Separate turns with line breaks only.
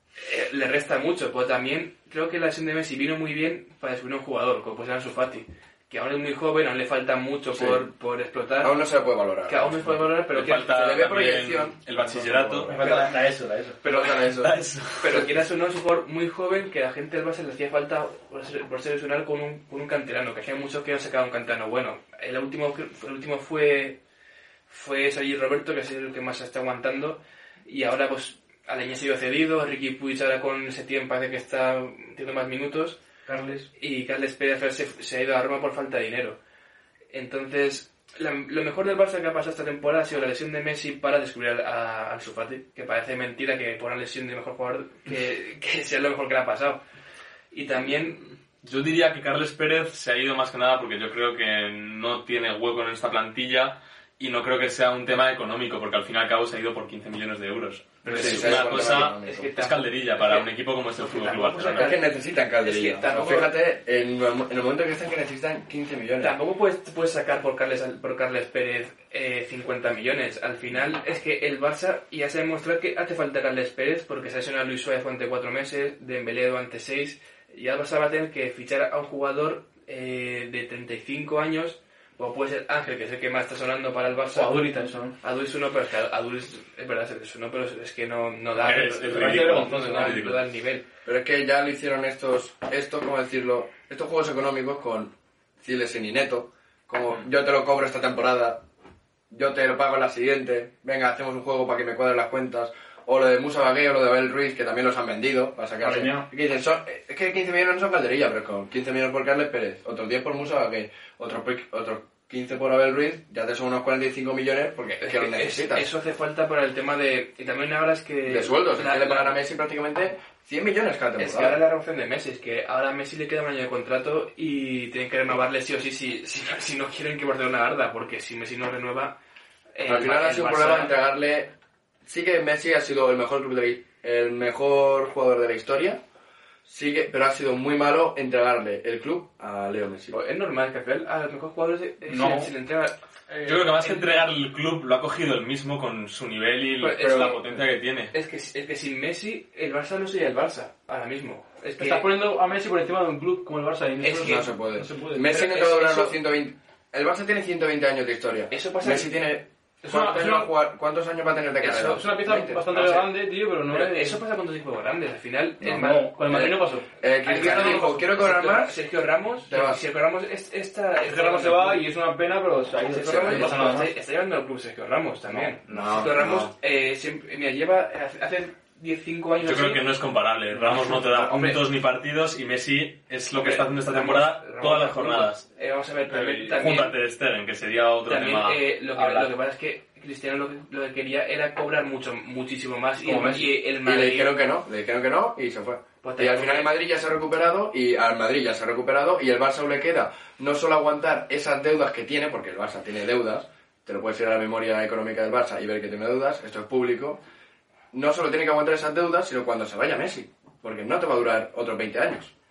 eh, le resta mucho. Pero también creo que la lesión de Messi vino muy bien para descubrir un jugador, como puede ser Ansu Fati, que aún es muy joven, aún le falta mucho
Sí.
por, por explotar,
Aún no se le puede valorar.
que aún no se puede valorar, pero
Le
que
falta
se le ve
también
proyección.
el bachillerato.
Me falta la, la ESO, la ESO.
pero,
Falta eso.
Pero quieras o no, es un jugador muy joven que a la gente del Barça le hacía falta por ser, por con un, con un canterano, que hacía mucho que no sacaba un canterano bueno. El último, el último fue, fue Sergi Roberto, que es el que más se está aguantando, y ahora pues Aleñá ha ido cedido, Ricky Puig ahora con Setién parece que está teniendo más minutos,
Carles.
y Carles Pérez se, se ha ido a Roma por falta de dinero. Entonces, la- lo mejor del Barça que ha pasado esta temporada ha sido la lesión de Messi para descubrir a, a Ansu Fati, que parece mentira que por una lesión de mejor jugador que, que sea lo mejor que le ha pasado. Y también,
Yo diría que Carles Pérez se ha ido más que nada porque yo creo que no tiene hueco en esta plantilla y no creo que sea un tema económico porque al fin y al cabo se ha ido por 15 millones de euros. Pero
Sí,
es una cosa, es, que es calderilla para un equipo como este Fútbol Club
tampoco
Barcelona.
Es que necesitan calderilla.
Es que tampoco-
Fíjate, en, en el momento que están que necesitan 15 millones.
Tampoco puedes, puedes sacar por Carles, por Carles Pérez eh, 50 millones. Al final es que el Barça ya se ha demostrado que hace falta Carles Pérez porque se ha lesionado Luis Suárez durante 4 meses, Dembélé durante 6 y el Barça va a tener que fichar a un jugador eh, de 35 años o puede ser Ángel, que es el que más está sonando para el Barça.
O Adulita, eso, ¿no?
Adul es uno, pero es que Adul es, es verdad, es uno, pero es que no, no da,
Es- es
no,
ridículo,
no, no
es
da-
ridículo.
no da el nivel.
Pero es que ya lo hicieron estos, estos, ¿cómo decirlo? Estos juegos económicos con Cilesen y Neto. Como yo te lo cobro esta temporada, yo te lo pago en la siguiente, venga, hacemos un juego para que me cuadren las cuentas. O lo de Musa Bagué o lo de Abel Ruiz, que también los han vendido para sacarse.
Mariño.
Y que dicen, son- es que 15 millones no son calderilla, pero con 15 millones por Carles Pérez, otros 10 por Musa Bagué, otros, otros 15 por Abel Ruiz, ya te son unos 45 millones porque es que los
Es-
necesitas.
Eso hace falta para el tema de... Y también ahora es que...
de sueldos, es
la-
que le pagan a Messi prácticamente 100 millones cada
Es que
temporada.
ahora la reacción de Messi es que ahora a Messi le queda un año de contrato y tienen que renovarle sí o sí si, si, si no quieren que Barcelona arda, porque si Messi no renueva...
Al final ha sido un problema entregarle. Sí que Messi ha sido el mejor club de la- el mejor jugador de la historia. Sí que, pero ha sido muy malo entregarle el club a Leo Messi.
Es normal que al final a los mejores jugadores eh,
No.
se, le entrega... eh,
Yo creo que más que
en-
entregar el club lo ha cogido él mismo con su nivel y
Pero
pero
es
la
que-
potencia que tiene.
Es que, es que sin Messi el Barça no sería el Barça ahora mismo. Es que...
Estás poniendo a Messi por encima de un club como el Barça. Y
Es que
no se puede.
No se puede.
Messi no te va a durar los 120. El Barça tiene 120 años de historia.
Eso pasa
Messi
que-
tiene.
Es una-
¿cuántos,
es
años va a
una-
jugar- ¿Cuántos años va a tener de
Eso-
carrera?
Es una pieza
20.
bastante
Vamos a ver.
grande, tío, pero no
Pero
es...
eso pasa con tus equipos grandes. Al final,
No,
el
no,
Mar-
con el Madrid no pasó.
Eh, Cristiano dijo: Quiero cobrar
Sergio-
más.
Sergio Ramos,
Te vas.
Sergio Ramos es, esta,
Sergio Ramos se va y es una pena, pero o sea, ahí
Sergio
se-
Ramos
no pasa
está,
nada más.
está, está llevando al club Sergio Ramos también.
No, no,
Sergio Ramos
no.
eh, siempre, mira, lleva hace- hace 10-5 años
Yo creo
así,
que no es comparable. Ramos no te da
Hombre.
puntos ni partidos y Messi es lo que
Hombre,
está haciendo esta temporada
Ramos
todas las
da
jornadas.
Eh, vamos a ver, también,
Y
también,
Ter Stegen, que sería otro
también,
tema.
eh, lo, que, lo que pasa es que Cristiano lo que, lo que quería era cobrar mucho, muchísimo más y, el- y el
Y le
Madrid...
dijeron que no, le dijeron que no y se fue.
Pues
y al final el Madrid ya se ha recuperado y al Madrid ya se ha recuperado y el Barça le queda no solo aguantar esas deudas que tiene, porque el Barça tiene deudas, te lo puedes ir a la memoria económica del Barça y ver que tiene deudas, esto es público, no solo tiene que aguantar esas deudas, sino cuando se vaya Messi, porque no te va a durar otros 20 años.